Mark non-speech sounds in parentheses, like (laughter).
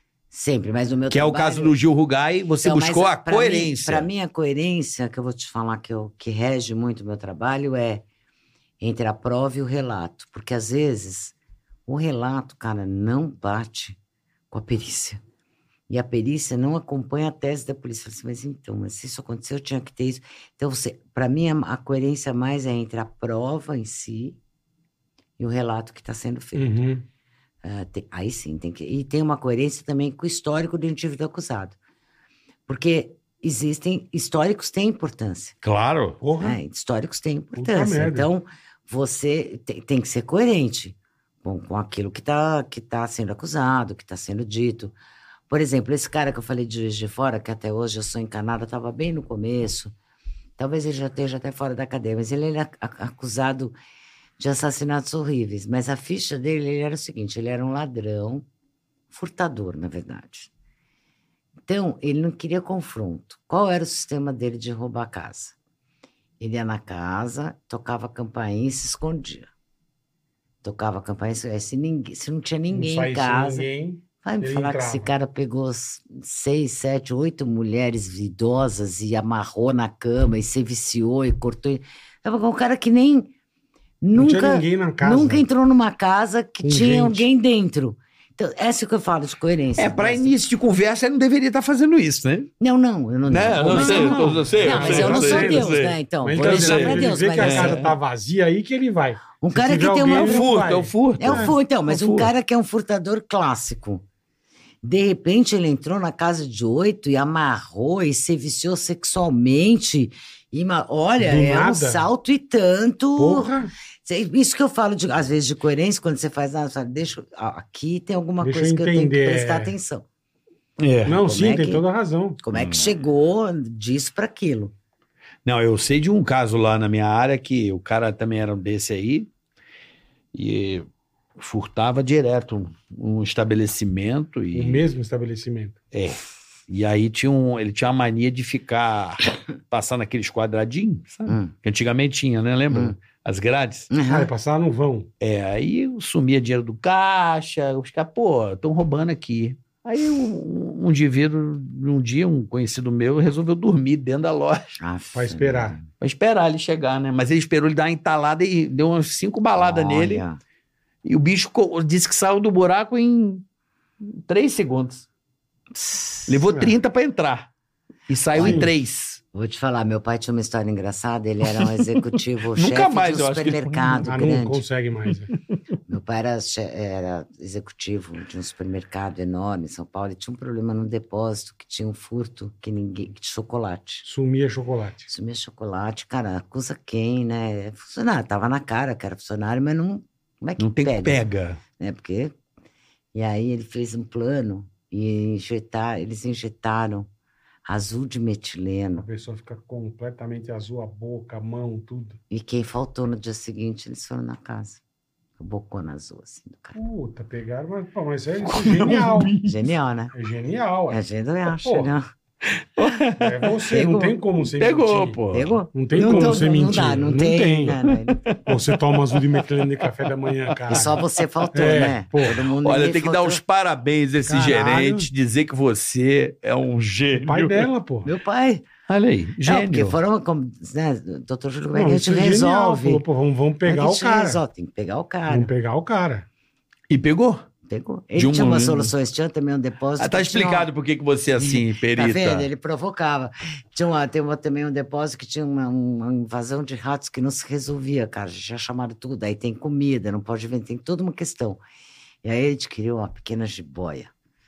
Sempre, mas no meu Que é o trabalho- caso do Gil Rugai, você Então, mas buscou a pra mim- coerência. Pra mim, a coerência, que eu vou te falar que, eu, que rege muito o meu trabalho, é entre a prova e o relato. Porque, às vezes, o relato, cara, não bate com a perícia. E a perícia não acompanha a tese da polícia. Fala assim, mas então, mas se isso aconteceu, eu tinha que ter isso. Então, você, para mim, a, a coerência mais é entre a prova em si e o relato que está sendo feito. Uhum. Ah, te- aí sim, tem que. E tem uma coerência também com o histórico do indivíduo acusado. Porque existem. Históricos têm importância. Claro. Porra. né? Históricos têm Puta importância. merda. Então, você te- tem que ser coerente com, com aquilo que está que tá sendo acusado, que está sendo dito. Por exemplo, esse cara que eu falei de Juiz de Fora, que até hoje eu sou encanada, estava bem no começo. Talvez ele já esteja até fora da cadeia, mas ele era ac- acusado de assassinatos horríveis. Mas a ficha dele ele era o seguinte: ele era um ladrão, furtador, na verdade. Então, ele não queria confronto. Qual era o sistema dele de roubar a casa? Ele ia na casa, tocava a campainha e se escondia. Tocava a campainha, se, se, ninguém, se não tinha ninguém Não em saísse casa. Ninguém. Vai me Ele falar que esse entrava. cara pegou s- seis, sete, oito mulheres idosas e amarrou na cama e se viciou e cortou. Tava com um cara que nem Não tinha nunca, ninguém na casa. nunca entrou numa casa que Com tinha gente. alguém dentro. Então, essa é o que eu falo de coerência. É, pra Mas- início de conversa, ele não deveria estar fazendo isso, né? Não, não, eu não Né? Eu digo. não Mas- é sei, eu tô- eu sei, Não, eu mas sei, eu não eu sou sei, eu Deus, sei. né? Então, Mas vou então, Pois deixar é, pra ele Deus. vê que a mas casa é. tá vazia aí que ele vai. Um se cara que tiver tem uma É o alguém, ele furto, vai. é o furto. É o furto, então, mas É o um furto. cara que é um furtador clássico. De repente ele entrou na casa de oito e amarrou e se viciou sexualmente. E ma- olha, Do é um nada? salto e tanto. Porra. Cê- Isso que eu falo, de- às vezes, de coerência, quando você faz, ah, sabe, deixa, eu- ah, aqui tem alguma Deixa coisa eu que eu tenho que entender, prestar é. atenção. É. Não, Como sim, é tem que- toda a razão. Como Hum. é que chegou disso para aquilo? Não, eu sei de um caso lá na minha área que o cara também era um desse aí e furtava direto um, um estabelecimento O e, é. mesmo estabelecimento. e aí tinha um, ele tinha a mania de ficar passando aqueles quadradinhos, sabe? Hum. Que antigamente tinha, né? Lembra? Hum. As grades. Ah, Uhum. passar no vão. É, aí sumia dinheiro do caixa, os caras, pô, estão roubando aqui. Aí um, um indivíduo, um dia, um conhecido meu, resolveu dormir dentro da loja. (laughs) Aff, Vai esperar. Pra esperar ele chegar, né? Mas ele esperou ele dar uma entalada e deu umas cinco baladas olha. nele. E o bicho co- disse que saiu do buraco em três segundos. Levou É. 30 pra entrar. E saiu Olha. em 3. Vou te falar, meu pai tinha uma história engraçada. Ele era (laughs) um executivo Nunca chefe mais, de eu um acho que ele- supermercado Ah, não grande. (laughs) consegue mais. né? Meu pai era, che- era executivo de um supermercado enorme em São Paulo. E tinha um problema no depósito que tinha um furto que ninguém, de chocolate. Sumia é chocolate. Sumia chocolate, cara, acusa quem, né? Funcionário, tava na cara que era funcionário, mas não. Como é que Não tem pega? que pega. né? Porque. E aí ele fez um plano e injetar, eles injetaram azul de A metileno. pessoa fica completamente azul a boca, a mão, tudo. E quem faltou no dia seguinte, eles foram na casa. O bocona azul, assim, do (laughs) cara. Puta, pegaram, mas, pô, mas isso (laughs) é isso é genial. Genial, né? É genial. A É, gente não acha, né? Pô, não. é você, não Pegou. tem como você Pegou, mentir. pô. Pegou? Não tem como tô- você não mentir. dá, não, tem. né, né? Pô, Você toma azul de metilene de café da manhã, cara. E (laughs) só você faltou, É, né? pô. Todo mundo Olha, ninguém tem que dar faltou. os parabéns a esse Caralho. gerente, dizer que você é um O gênio. pai dela, pô. Meu pai. Olha aí, Não, É, porque gênio. foram como. Né, doutor Júlio, como é Não, que a isso gente é genial. resolve? Falou, pô, vamos, vamos pegar Como é que a gente o cara. resolve? Tem que pegar o cara. Vamos pegar o cara. E pegou? Pegou. Ele De um tinha umas momento. soluções, tinha também um depósito. Ah, tá que tinha uma- explicado por que que você é assim, Tá perita. vendo? Ele provocava. Tinha uma, tem uma- também um depósito que tinha uma, uma invasão de ratos que não se resolvia, cara. Já chamaram tudo. Aí tem comida, não pode vender, tem toda uma questão. E aí ele adquiriu uma pequena jiboia